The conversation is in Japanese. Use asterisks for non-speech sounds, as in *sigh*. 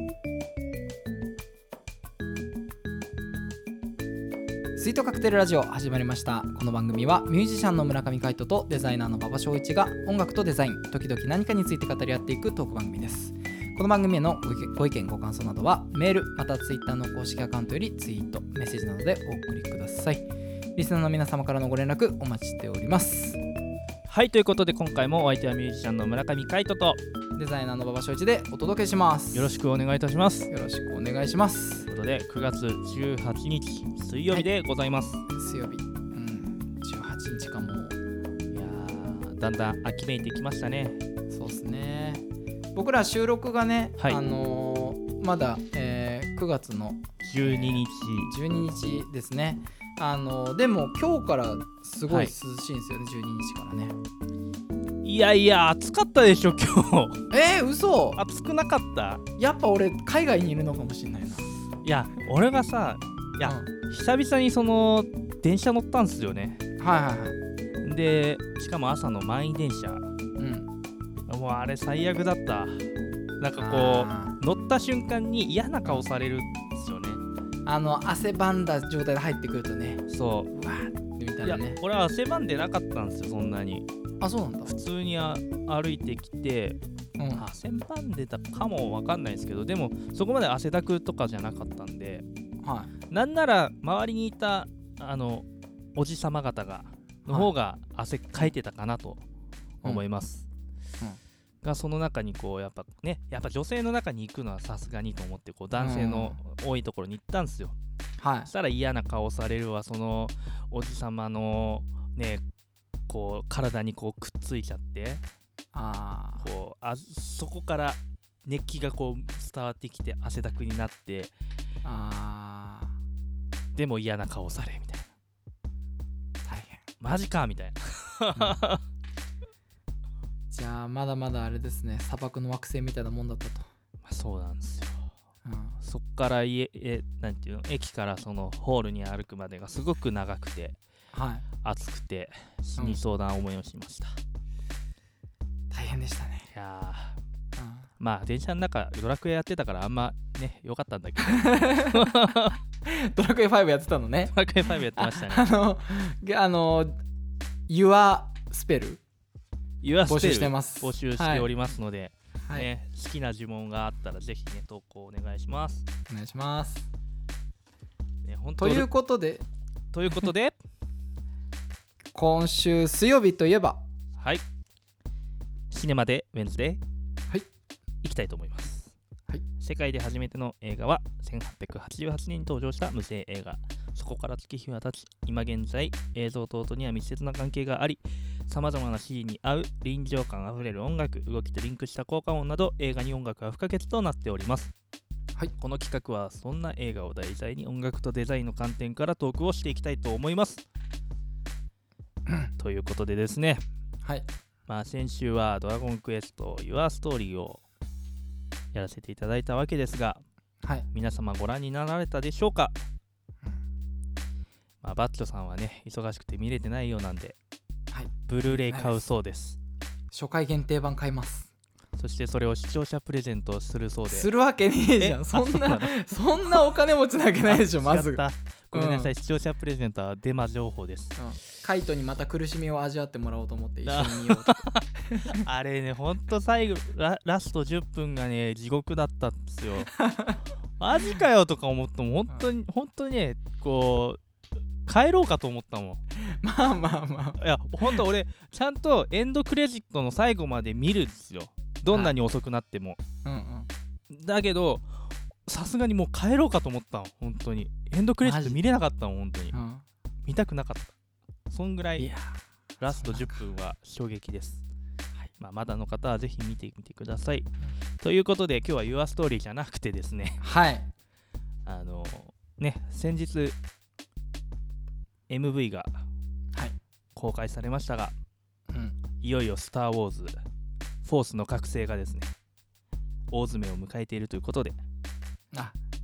スイートカクテルラジオ始まりましたこの番組はミュージシャンの村上海人とデザイナーの馬場翔一が音楽とデザイン時々何かについて語り合っていくトーク番組ですこの番組へのご意見ご意見ご感想などはメールまたツイッターの公式アカウントよりツイートメッセージなどでお送りくださいリスナーの皆様からのご連絡お待ちしておりますはいということで今回もお相手はミュージシャンの村上海人とデザイナーの馬場翔一でお届けしますよろしくお願いいたしますよろしくお願いしますということで9月18日水曜日でございます、水曜日うん18日かもうい、やーだんだん秋めいてきましたねそうですね僕ら収録がね、はいあのーまだ、えー9月の12日12日ですねあのーでも今日からすごはいい涼しいんですよね、12日からねいやいや暑かったでしょ今日えー、嘘暑くなかったやっぱ俺海外にいるのかもしれないないや俺がさいや久々にその電車乗ったんですよねうんはいはいはいでしかも朝の満員電車うんもうあれ最悪だったなんかこあう乗った瞬間に嫌な顔されるんですよねーあの汗ばんだ状態で入ってくるとねそうわーってみたういいやなね俺は汗ばんでなかったんですよそんなにあそうなんだ普通にあ歩いてきてうんあ汗ばんでたかもわかんないですけどでもそこまで汗だくとかじゃなかったんではなんなら周りにいたあのおじさま方がの方が汗かいてたかなと思います、うんうんがその中にこうやっぱねやっぱ女性の中に行くのはさすがにと思ってこう男性の多いところに行ったんですよ、いはいそしたら嫌な顔されるわそのおじさまのねこう体にこうくっついちゃってあーこうあそこから熱気がこう伝わってきて汗だくになってあでも嫌な顔されみたいなー大変マジかみたいなじゃあまだまだあれですね砂漠の惑星みたいなもんだったと、まあそうなんですようん、そっから家えなんていうの駅からそのホールに歩くまでがすごく長くてはい暑くて死にそうな思いをしました、い大変でしたね、やーうんまあ電車の中ドラクエやってたからあんまね良かったんだけどドドラクエ5やってたのねラクエ5やってましたねあのげあの Your スペルユアスペル募集してます募集しておりますので、はい、ね、好きな呪文があったらぜひね投稿お願いします、お願いしますね、本当とといいううことでということで今週水曜日といえばはいシネマでウェンズデーはい行きたいと思います、はい、世界で初めての映画は1888年に登場した無声映画そこから月日は経ち今現在映像と音には密接な関係がありさまざまなシーンに合う臨場感あふれる音楽動きとリンクした効果音など映画に音楽は不可欠となっておりますはいこの企画はそんな映画を題材に音楽とデザインの観点からトークをしていきたいと思い *clears throat* ますということでですねはいまあ、先週は「ドラゴンクエスト Your Story」をやらせていただいたわけですがはい皆様ご覧になられたでしょうか、うんまあ、バッチョさんはね忙しくて見れてないようなんで、はいブルーレイ買うそうです初回限定版買いますそしてそれを視聴者プレゼントするそうでするわけねえじゃえんそんあなそんなお金持ちなわけないでしょあまず違ったごめんなさい、う視聴者プレゼントはデマ情報ですうんカイトにまた苦しみを味わってもらおうと思って一緒なに見ようとあれねほんと最後ララスト10分がね地獄だったんですよ *laughs* マジかよとか思っても本当に本当にねこう帰ろうかと思ったもん *laughs* まあまあまいやほんと俺ちゃんとエンドクレジットの最後まで見るんですよどんなに遅くなっても、あうんうんだけどさすがにもう帰ろうかと思ったの本当にエンドクレジッマトジ見れなかったの本当にうん見たくなかったそんぐらいいやラスト10分は衝撃です、はいまあ、まだの方はぜひ見てみてください、ということで今日は Your Story じゃなくてですね *laughs* はいあのね先日 MV がはい公開されましたがうんいよいよ「スター・ウォーズ」フォースの覚醒がですね大詰めを迎えているということであ